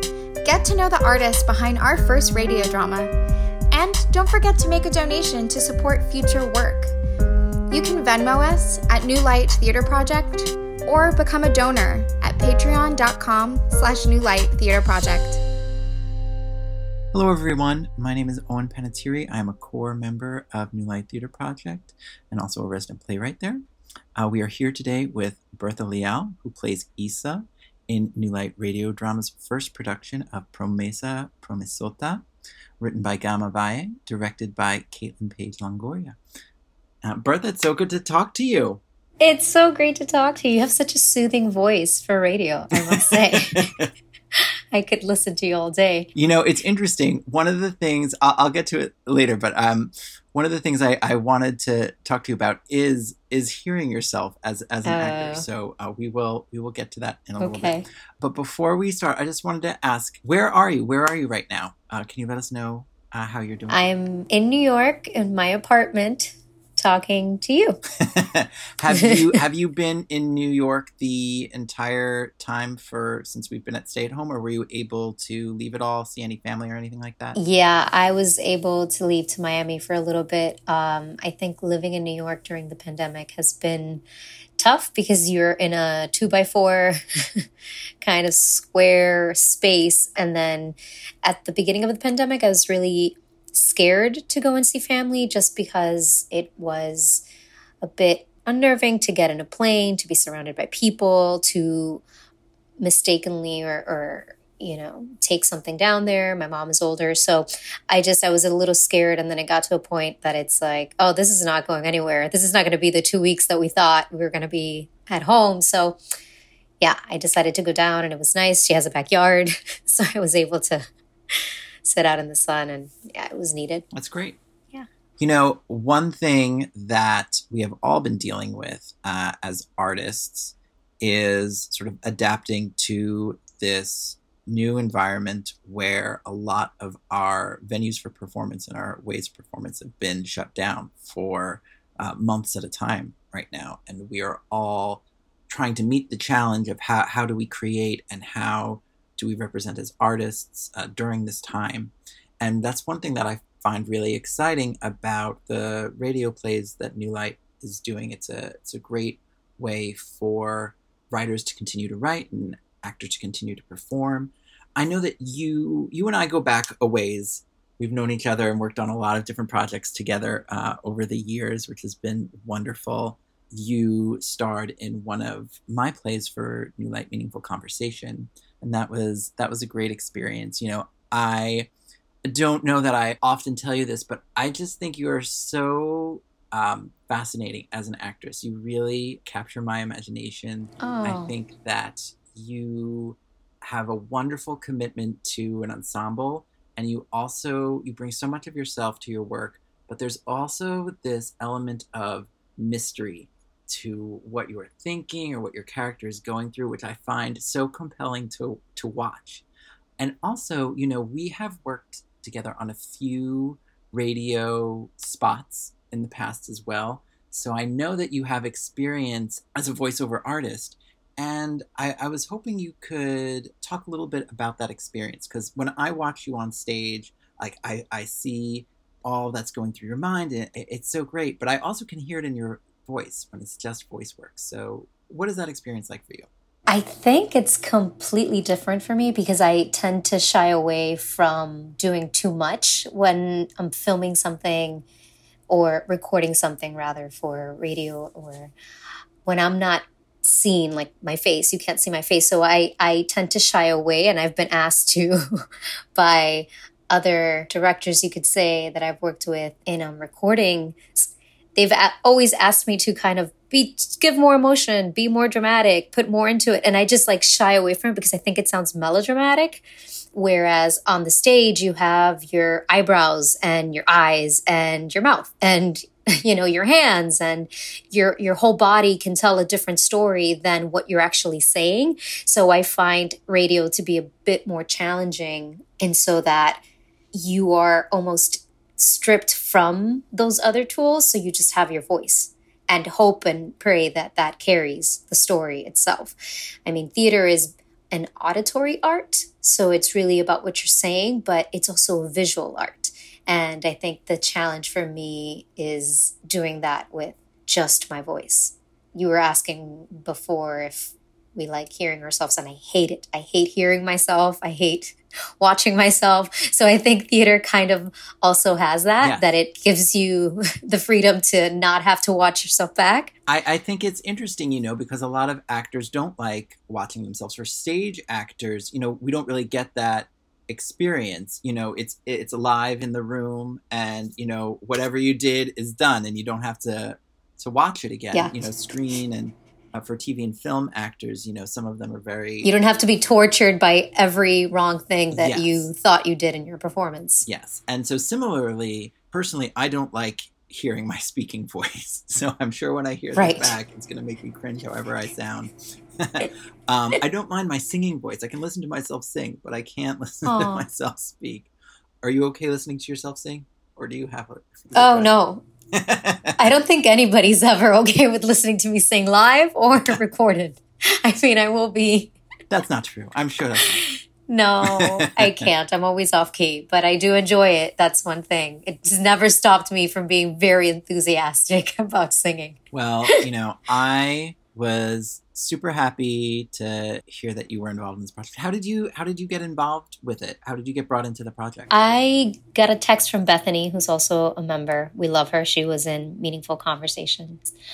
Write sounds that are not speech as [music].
Get to know the artists behind our first radio drama. And don't forget to make a donation to support future work. You can Venmo us at New Light Theater Project or become a donor at patreon.com slash New Light Theater Project. Hello, everyone. My name is Owen Panettiere. I am a core member of New Light Theater Project and also a resident playwright there. Uh, we are here today with Bertha Leal, who plays Isa in New Light Radio Drama's first production of Promesa Promesota, written by Gama Valle, directed by Caitlin Page Longoria. Uh, Bertha, it's so good to talk to you. It's so great to talk to you. You have such a soothing voice for radio, I must say. [laughs] I could listen to you all day. You know, it's interesting. One of the things I'll, I'll get to it later, but um, one of the things I, I, wanted to talk to you about is is hearing yourself as as an uh, actor. Oh. So uh, we will we will get to that in a okay. little bit. But before we start, I just wanted to ask, where are you? Where are you right now? Uh, can you let us know uh, how you're doing? I'm in New York in my apartment talking to you. [laughs] have you [laughs] have you been in New York the entire time for since we've been at stay at home, or were you able to leave it all, see any family or anything like that? Yeah, I was able to leave to Miami for a little bit. Um, I think living in New York during the pandemic has been tough because you're in a two by four [laughs] kind of square space, and then at the beginning of the pandemic, I was really scared to go and see family just because it was a bit unnerving to get in a plane, to be surrounded by people, to mistakenly or, or you know take something down there. My mom is older. So i just i was a little scared. And then it got to a point that it's like oh this is not going anywhere. This is not going to be the two weeks that we thought we were going to be at home. So yeah i decided to go down and it was nice. She has a backyard. [laughs] So i was able to sit out in the sun, and yeah, it was needed. That's great. Yeah. You know, one thing that we have all been dealing with uh, as artists is sort of adapting to this new environment where a lot of our venues for performance and our ways of performance have been shut down for uh, months at a time right now. And we are all trying to meet the challenge of how, how do we create and how do we represent as artists uh, during this time? And that's one thing that I find really exciting about the radio plays that New Light is doing. It's a it's a great way for writers to continue to write and actors to continue to perform. I know that you you and I go back a ways. We've known each other and worked on a lot of different projects together uh, over the years, which has been wonderful. You starred in one of my plays for New Light Meaningful Conversation, and that was that was a great experience. You know, I don't know that I often tell you this, but I just think you are so um, fascinating as an actress. You really capture my imagination. Oh. I think that you have a wonderful commitment to an ensemble, and you also you bring so much of yourself to your work. But there's also this element of mystery to what you're thinking or what your character is going through, which I find so compelling to to watch. And also, you know, we have worked together on a few radio spots in the past as well. So I know that you have experience as a voiceover artist. And I, I was hoping you could talk a little bit about that experience because when I watch you on stage, like I, I see all that's going through your mind it, it's so great but i also can hear it in your voice when it's just voice work. So, what is that experience like for you? I think it's completely different for me because I tend to shy away from doing too much when I'm filming something or recording something rather for radio or when I'm not seen like my face you can't see my face so i i tend to shy away and i've been asked to [laughs] by other directors you could say that i've worked with in um, recording they've always asked me to kind of be give more emotion, be more dramatic, put more into it, and I just like shy away from it because I think it sounds melodramatic. Whereas on the stage, you have your eyebrows and your eyes and your mouth and [laughs] you know your hands and your your whole body can tell a different story than what you're actually saying. So I find radio to be a bit more challenging, and so that you are almost stripped from those other tools so you just have your voice and hope and pray that that carries the story itself. I mean, theater is an auditory art, so it's really about what you're saying, but it's also a visual art. And I think the challenge for me is doing that with just my voice. You were asking before if we like hearing ourselves, and I hate it. I hate hearing myself. I hate [laughs] watching myself. So I think theater kind of also has that, yeah. that it gives you [laughs] the freedom to not have to watch yourself back. I, I think it's interesting, you know, because a lot of actors don't like watching themselves. For stage actors, you know, we don't really get that experience you know it's it's alive in the room and you know whatever you did is done and you don't have to to watch it again yeah. you know screen and for TV and film actors, you know, some of them are very. You don't have to be tortured by every wrong thing that yes. you thought you did in your performance. Yes. And so, similarly, personally, I don't like hearing [laughs] my speaking voice. [laughs] So I'm sure when I hear right. this back, it's going to make me cringe however I sound. [laughs] um, I don't mind my singing voice. I can listen to myself sing, but I can't listen Aww. to myself speak. Are you okay listening to yourself sing? Or do you have a. Oh, no. [laughs] I don't think anybody's ever okay with listening to me sing live or [laughs] recorded. I mean, I will be. That's not true. I'm sure that's No, I can't. I'm always off key, but I do enjoy it. That's one thing. It's never stopped me from being very enthusiastic [laughs] about singing. Well, you know, I was super happy to hear that you were involved in this project. How did you how did you get involved with it? How did you get brought into the project? I got a text from Bethany, who's also a member. We love her. She was in Meaningful Conversations.